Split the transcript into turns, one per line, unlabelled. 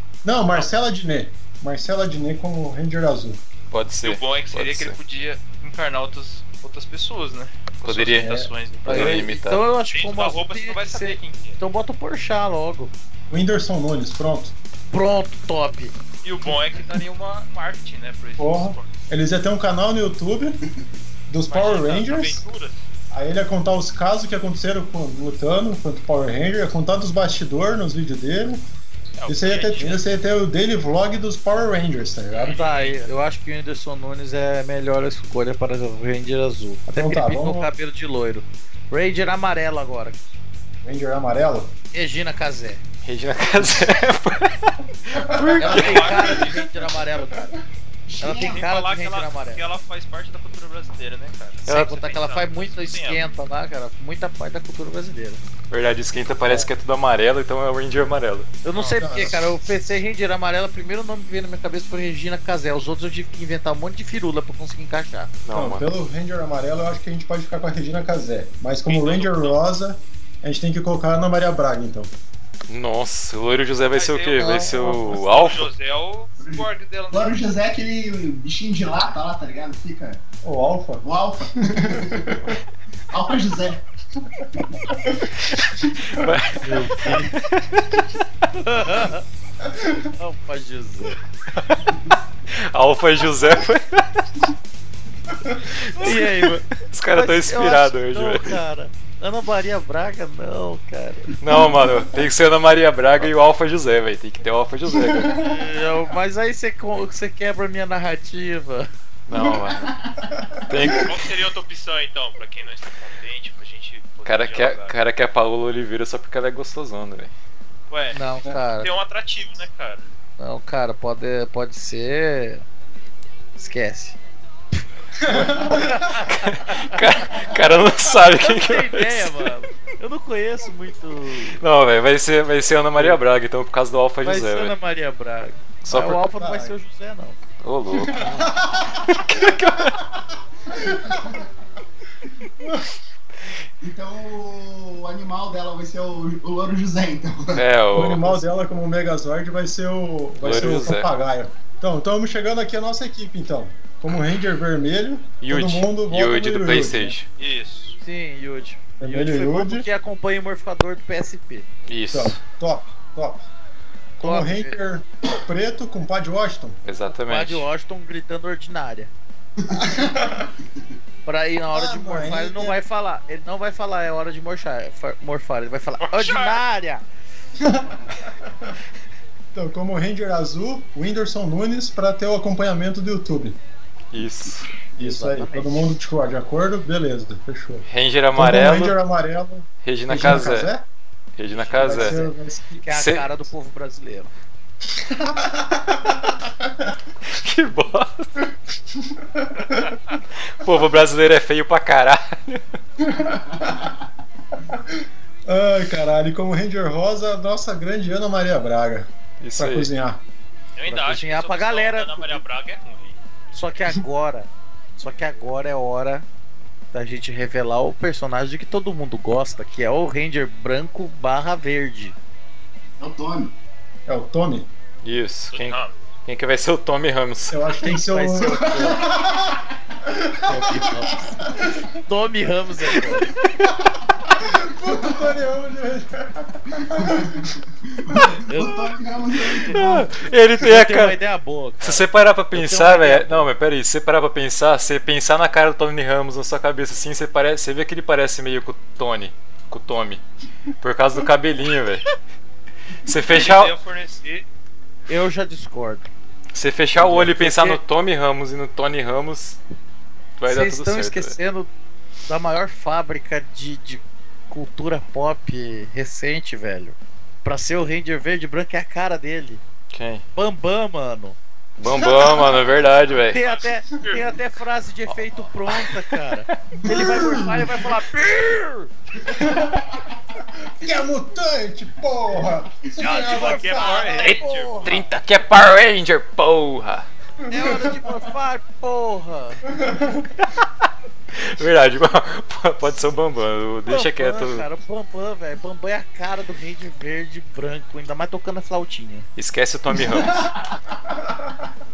Não, Marcela Diné. Marcela Diné como Ranger Azul.
Pode
E
ser.
o bom é que seria
pode
que ele
ser.
podia encarnar outras, outras pessoas, né? Com
Poderia.
suas limitações.
É.
Poderia
Aí,
imitar.
então eu acho que
Dentro
como
da roupa você não vai saber quem que é.
Então bota o Porchat logo.
O Whindersson Nunes, pronto.
Pronto, top.
é. E o bom é que daria uma marketing, né? Pra esse
Porra.
esporte.
Eles iam ter um canal no YouTube dos
Imagina, tá
Power Rangers.
aventuras.
Aí ele ia contar os casos que aconteceram com, lutando contra o Power Ranger, ia contar dos bastidores nos vídeos dele.
É, o
Isso aí ia
dia a
ter,
dia.
isso aí ia ter o daily vlog dos Power Rangers, tá ligado?
Tá, eu acho que o Anderson Nunes é a melhor escolha para o Ranger azul. Até
Então
porque
tá,
ele pintou
vamos-
o cabelo de loiro. Ranger amarelo agora.
Ranger amarelo?
Regina Casé.
Regina Casé.
Ela tem cara de Ranger amarelo, cara. Ela tem
Sem
cara de
falar que
Ranger
ela,
amarelo.
que ela faz parte da cultura brasileira, né, cara?
Sem contar que ela
Pensar,
faz muito
isso tem
esquenta lá, cara. Muita parte da cultura brasileira.
Verdade, esquenta parece que é tudo amarelo, então é o Ranger amarelo.
Eu não sei porque, cara. Eu pensei em Ranger Amarela, o primeiro nome que veio na minha cabeça foi Regina Casé. Os outros eu tive que inventar um monte de firula pra conseguir encaixar.
Não,
Não,
mano.
pelo Ranger amarelo, eu acho que a gente pode ficar com a Regina Casé. Mas como
Então,
Ranger
não.
rosa, a gente tem que colocar a Ana Maria Braga, então.
Nossa, o loiro José vai
Mas
ser o
eu
quê?
não-
Vai ser o
O
Alpha?
um José é o Borg dela, né?
Agora o José é aquele bichinho de lata lá, tá ligado? Fica.
O Alfa.
O Alfa. Alfa José.
Opa, Jesus.
Alpha e José.
E aí, mano?
Os caras tão
Mas eu
inspirados tá
acho-
hoje,
não,
velho.
cara. Ana Maria Braga, não, cara.
Não, mano, tem que ser Ana Maria Braga e o Alpha José, velho. Tem que ter o Alpha José, cara.
Eu- mas aí você, co- você quebra a minha narrativa.
Não, mano. Tem
Qual seria a outra opção, então, pra quem não está contente, pra gente poder
cara que é,
dialogar?
cara que é a Paola Oliveira só porque ela é gostosona, velho.
Ué,
Não, cara.
tem um atrativo, né, cara?
Não, cara, pode, pode ser. Esquece.
Cara, cara não sabe quem que
Tem
vai
ideia,
ser.
mano. Eu não conheço muito.
Não, velho, vai ser, vai ser Ana Maria Braga, então, por causa do Alpha
Vai
José,
ser Ana
velho.
Maria Braga.
Só
Mas
por-
O Alfa não vai
Vai.
ser o José, não.
Ô, louco.
Então o animal dela vai ser o, o Louro José, então.
É,
O animal
o.
dela, como o Megazord, vai ser o, vai
Loiro
ser o
José.
papagaio. Então, estamos chegando aqui a nossa equipe, então. Como Ranger vermelho, todo
Yuji.
mundo volta no
Yuji
Yuji,
do
né? É
PlayStation.
Isso.
Sim, Yud.
Vermelho
foi bom
Yud.
porque é acompanha o morfador do PSP.
Isso,
Então, top, top. Como
Top,
Ranger preto com Pad Washington.
exatamente.
Padre Washington gritando ordinária. pra ir na hora
Ah,
de morfar,
mãe,
ele não
é-
vai falar. Ele não vai falar, é hora de morfar. fa- morfar ele vai falar
Morfar.
ordinária!
Então, como Ranger azul, Whindersson Nunes para ter o acompanhamento do YouTube.
Isso.
Isso aí,
Exatamente.
todo mundo tipo, de acordo? Beleza, fechou. Então,
Ranger
como Ranger
amarelo,
amarelo,
Regina
Regina
Casé.
Casé?
Regina
Vai
Casé.
ser- vai ser-
Que é a
Cê-
cara do povo brasileiro.
Que bosta. O povo brasileiro é feio pra caralho.
Ai, caralho, e como Ranger rosa, nossa grande Ana Maria Braga.
Isso
Pra
aí.
cozinhar.
Eu ainda
Pra
acho que
cozinhar
essa
pra
opção
galera.
da Ana Maria Braga é ruim.
Só que agora. só que agora é hora da gente revelar o personagem que todo mundo gosta, que é o Ranger branco barra verde.
É o Tony.
É o Tommy?
Isso. Quem,
Ah,
quem que vai ser o Tommy Ramos?
Eu acho que tem que ser
Vai
o.
ser o Tommy Ramos. Tommy Ramos é bom.
Puta, Tony Ramos, velho.
O Tony Ramos é muito
Ah,
bom.
Ele tem a
Eu tenho uma
cara.
ideia boa, cara.
Se você parar pra pensar,
uma ideia
velho. Não, mas peraí. Se você parar pra pensar, você pensar na cara do Tony Ramos na sua cabeça assim, você, parece, você vê que ele parece meio com o Tony. Com o Tommy. Por causa do cabelinho, velho. Você
ele ia
fechar,
fornecer
Eu já discordo.
você fechar o olho e pensar no
Porque-
Tommy Ramos e no Tony Ramos, vai dar
Vocês
tudo
estão
certo. velho.
esquecendo da maior fábrica de, de cultura pop recente, velho. Pra ser o Ranger Verde e Branco é a cara dele.
Quem?
Bambam, mano.
Bambam, mano, é verdade, velho.
Tem até, tem até frase de efeito pronta, cara. Ele vai burlar e vai falar. "Brrr!"
Que é mutante, porra! Isso
de
que
qualquer Power Ranger.
30 que é Power Ranger, porra!
É hora de morfar, porra!
Verdade, pode ser o Bambam, o deixa
Bambam,
quieto.
Cara, o Bambam, velho. Bambam é a cara do Ranger Verde e Branco, ainda mais tocando a flautinha.
Esquece o Tommy Ramos.